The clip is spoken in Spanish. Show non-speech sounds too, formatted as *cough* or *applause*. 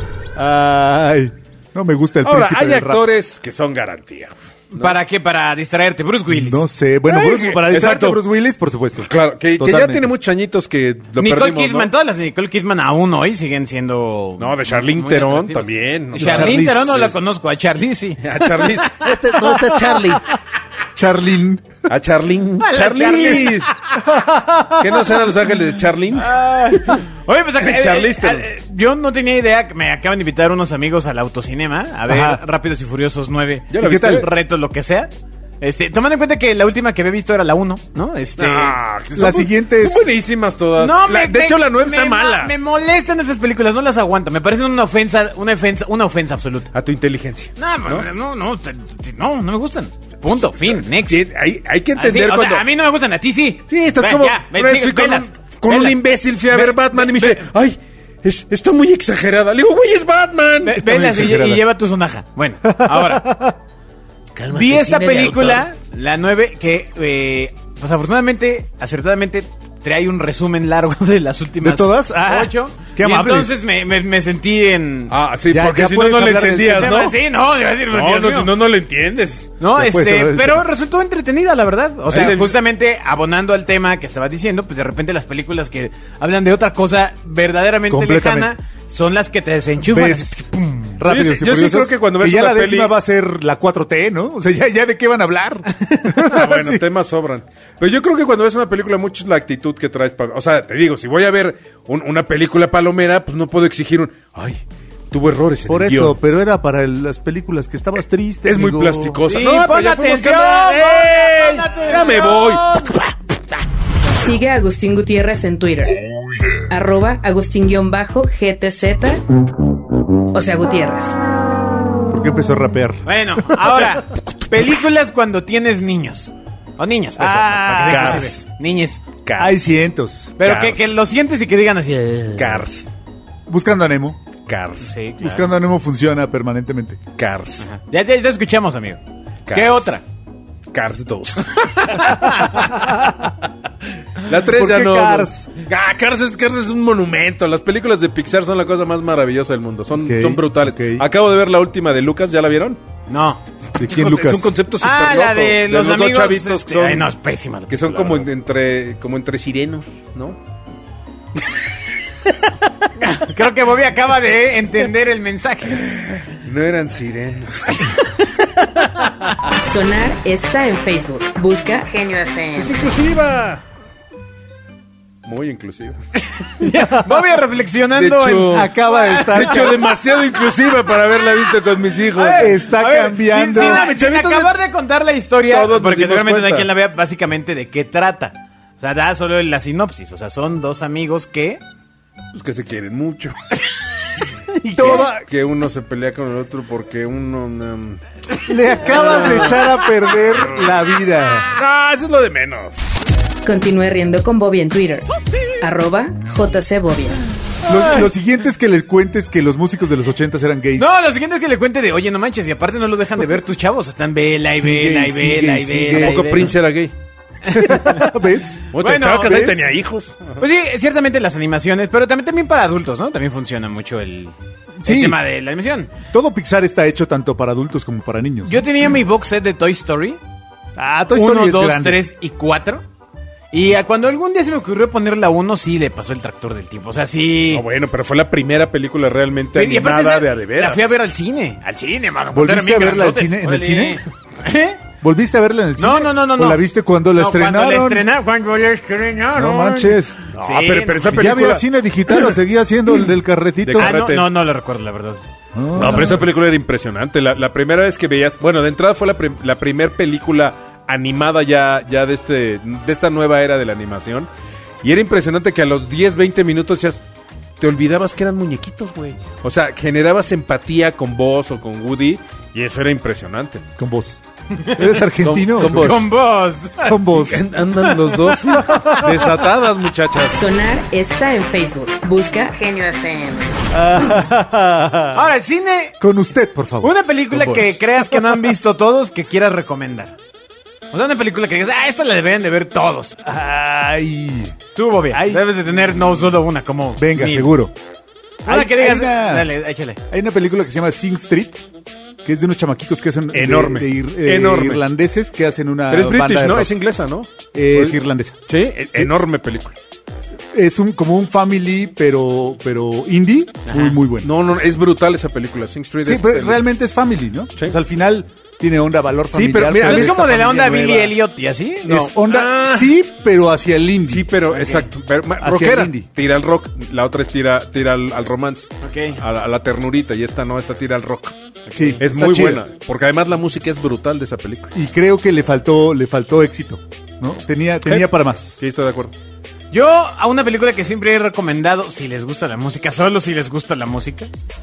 Ay, no me gusta el Ah. Ahora, príncipe hay del rap. actores que son garantía. ¿Para qué? Para distraerte, Bruce Willis. No sé. Bueno, Ay, Bruce- para exacto. distraerte a Bruce Willis, por supuesto. Claro, que, que ya Totalmente. tiene muchos añitos que lo Nicole perdimos, Kidman, ¿no? todas las de Nicole Kidman aún hoy siguen siendo. No, de Charlize muy Theron atractivas. también, o Charlize sea, Charlize. Theron no la conozco, a Charlize sí. *laughs* *laughs* A Charlize. Este, no, este es Charlie. Charlene. *laughs* A Charlín. A la Charliz. *laughs* que no sean a Los Ángeles de Charlín. *laughs* Oye, pues acá- eh, Charlize eh, Theron. eh, yo no tenía idea que me acaban de invitar unos amigos al autocinema a ver Ajá. Rápidos y Furiosos 9. ¿Ya la ¿Y ¿Qué viste? tal? Reto, lo que sea. Este, tomando en cuenta que la última que había visto era la 1, ¿no? Este, La siguiente es- Buenísimas todas. No, Ah, La- me- de me- hecho, la nueva me está ma- mala. Me molestan esas películas, no las aguanto. Me parecen una ofensa, una ofensa, una ofensa absoluta. A tu inteligencia. No, no, no, no, te- te- no, no me gustan. Punto, fin, next. Sí, hay, hay que entender Así, Ah, o sea, cuando. a mí no me gustan, a ti sí. Sí, estás Ven, como. ya, ven, una vez sigue, fui con, un- velas, con un velas. imbécil fui a Ve- ver Batman y me dice, ve- ay, es- está muy exagerada. Le digo, güey, es Batman. Ve- Está velas muy y, lle- exagerada. y lleva tu sonaja. Bueno, *laughs* ahora. Cálmate, vi esta cine de película, autor. la 9, que, eh, pues afortunadamente, acertadamente, trae un resumen largo *laughs* de las últimas. ¿De todas? Ah, ocho. qué Y amables. entonces me, me- me sentí en. Ah, sí, Ya- porque ya si no, puedes no le hablar del entendías, tema, ¿no? Sí, no, iba a decir, No, Dios no, mío. si no, no le entiendes. No, Después se va este, del pero tema. resultó entretenida, la verdad. O sea, Es el- justamente abonando al tema que estaba diciendo, pues de repente las películas que hablan de otra cosa verdaderamente Completamente. lejana son las que te desenchufan. Ves, pum, rápido. Yo sí- yo sí creo que cuando ves y ya una la décima peli- va a ser la 4T, ¿no? O sea, ya, ya de qué van a hablar. *laughs* *laughs* Ah, *laughs* bueno, Sí. temas sobran. Pero yo creo que cuando ves una película, mucho es la actitud que traes. pa- o sea, te digo, si voy a ver un- una película palomera, pues no puedo exigir un. Ay, tuvo errores. En Por el eso, guión". pero era para el- las películas que estabas triste. Es muy amigo. plasticosa. Sí, no, pero pon ya fuimos atención, cambiando. pon- ¡Ey! pon atención. Ya me voy. Sigue a Agustín Gutiérrez en Twitter. Arroba Agustín-GTZ. O sea, Gutiérrez. ¿Por qué empezó a rapear? Bueno, ahora, películas cuando tienes niños. O niñas, pues. Ah, para que sean Cars. inclusivas. Niñes. Hay cientos. Pero Cars. que, que lo sientes y que digan así. eh, Cars. Buscando a Nemo. Cars. Sí, claro. Buscando a Nemo funciona permanentemente. Cars. Ya, ya, ya escuchamos, amigo. ¿Qué Cars. otra? Cars *laughs* 2. la 3 ¿Por ya qué no. no. Cars? Ah, Cars, es, Cars es un monumento. Las películas de Pixar son la cosa más maravillosa del mundo. Son, Ok, son brutales. ok. Acabo de ver la última de Lucas, ¿ya la vieron? No. ¿De quién, Es un- Lucas? Es un concepto súper Ah, loco. la de los, dos amigos. chavitos este, que son, ay, no, es pésima. la que son película, como la verdad. entre, como entre sirenos, ¿no? Creo que Bobby acaba de entender el *laughs* mensaje. No eran sirenos. Sonar está en Facebook. Busca Genio FM. ¡Es inclusiva! Muy inclusiva. Bobby reflexionando De hecho- en. Acaba de estar. De hecho, demasiado inclusiva para haberla visto con mis hijos. A ver, A está ver, cambiando. Sin, sin- Ah, mis sin chavitos acabar de contar la historia, Todos nos porque dimos seguramente no hay cuenta. quien la vea básicamente de qué trata. O sea, da solo la sinopsis. O sea, son dos amigos que. Pues que se quieren *laughs* mucho. Toda- Que uno se pelea con el otro porque uno... um, le acabas de echar a perder la vida. No, Ah, eso es lo de menos. Continúe riendo con Bobby en Twitter. Arroba JC Bobby. Los- lo siguiente es que les cuentes que los músicos de los ochentas eran gays. No, lo siguiente es que le cuente de, oye, no manches, y aparte no lo dejan de ver tus chavos. Están vela y Sigue, vela y sigue, vela y sigue. vela. y Poco vela. Prince era gay. *laughs* ¿Ves? Bueno, Bueno, estaba casado y ¿ves? tenía hijos. Pues sí, ciertamente las animaciones, pero también, también para adultos, ¿no? También funciona mucho el, el Sí. tema de la animación. Todo Pixar está hecho tanto para adultos como para niños. Yo tenía mi box set de Toy Story. ah, Uno, es dos, grande. tres y cuatro. Y ah, cuando algún día se me ocurrió poner la uno, sí le pasó el tractor del tiempo. O sea, sí. No, bueno, pero fue la primera película realmente Y aparte animada esa- de a de veras. La fui a ver al cine. Al cine, mano. cuando ¿Volviste eran bien a verla al grandotes. cine- en el Órale. ¿Eh? ¿Volviste a verla en el cine? No, no, no, no. ¿O no. la viste cuando la No, estrenaron? Cuando la estrenaron. Cuando la estrenaron. No manches. Ah, No, Sí, pero, no, pero esa ¿Ya película... había cine digital o seguía siendo el del carretito? De Ah, no, Espérate. no, no lo recuerdo, la verdad. No, pero esa película era impresionante. La, la primera vez que veías... Bueno, de entrada fue la, prim- la primera película animada ya, ya de, este, de esta nueva era de la animación. Y era impresionante que a los 10, 20 minutos ya te olvidabas que eran muñequitos, güey. O sea, generabas empatía con vos o con Woody y eso era impresionante. Con vos. ¿Eres argentino? Con- Con con vos. vos. Con vos. An- *laughs* Andan los dos *laughs* desatadas, muchachas. Sonar está en Facebook. Busca Genio FM. Ahora, el cine. Ah. Con usted, por favor. Una película Con que *laughs* vos. creas que no han visto todos, que quieras recomendar. O sea, una película que digas, ah, esta la deberían de ver todos. Ah, Ay. Tú, Bobby, debes de tener no solo una, como... Venga, mil. seguro. Una Hay- que digas, hay una- dale, échale. Hay una película que se llama Sing Street, que es de unos chamaquitos que son de- Enorme. de ir- eh, Enorme. irlandeses que hacen una Pero es banda british, de ¿no? rock. Es inglesa, ¿no? Eh, es irlandesa. Sí, e- enorme película. Es un como un family, pero pero indie, muy muy bueno. No, no, es brutal esa película. Sing Street sí, es pero del- realmente es family, ¿no? Sí. O sea, al final tiene onda valor familiar. pero mira, Pero es esta como de la onda familia Billy nueva. Elliot y así. Es No. onda Ah. sí, pero hacia el indie. Sí, pero exacto. Pero, ma- Hacia rockera. el indie. Tira al rock. La otra es tira, tira al, al romance. Ok. A, la- a la ternurita. Y esta no, esta tira al rock. Sí, Es está muy chida. buena. Porque además la música es brutal de esa película. Y creo que le faltó le faltó éxito, ¿no? Tenía tenía Sí. para más. Sí, estoy de acuerdo. Yo a una película que siempre he recomendado, si les gusta la música, solo si les gusta la música,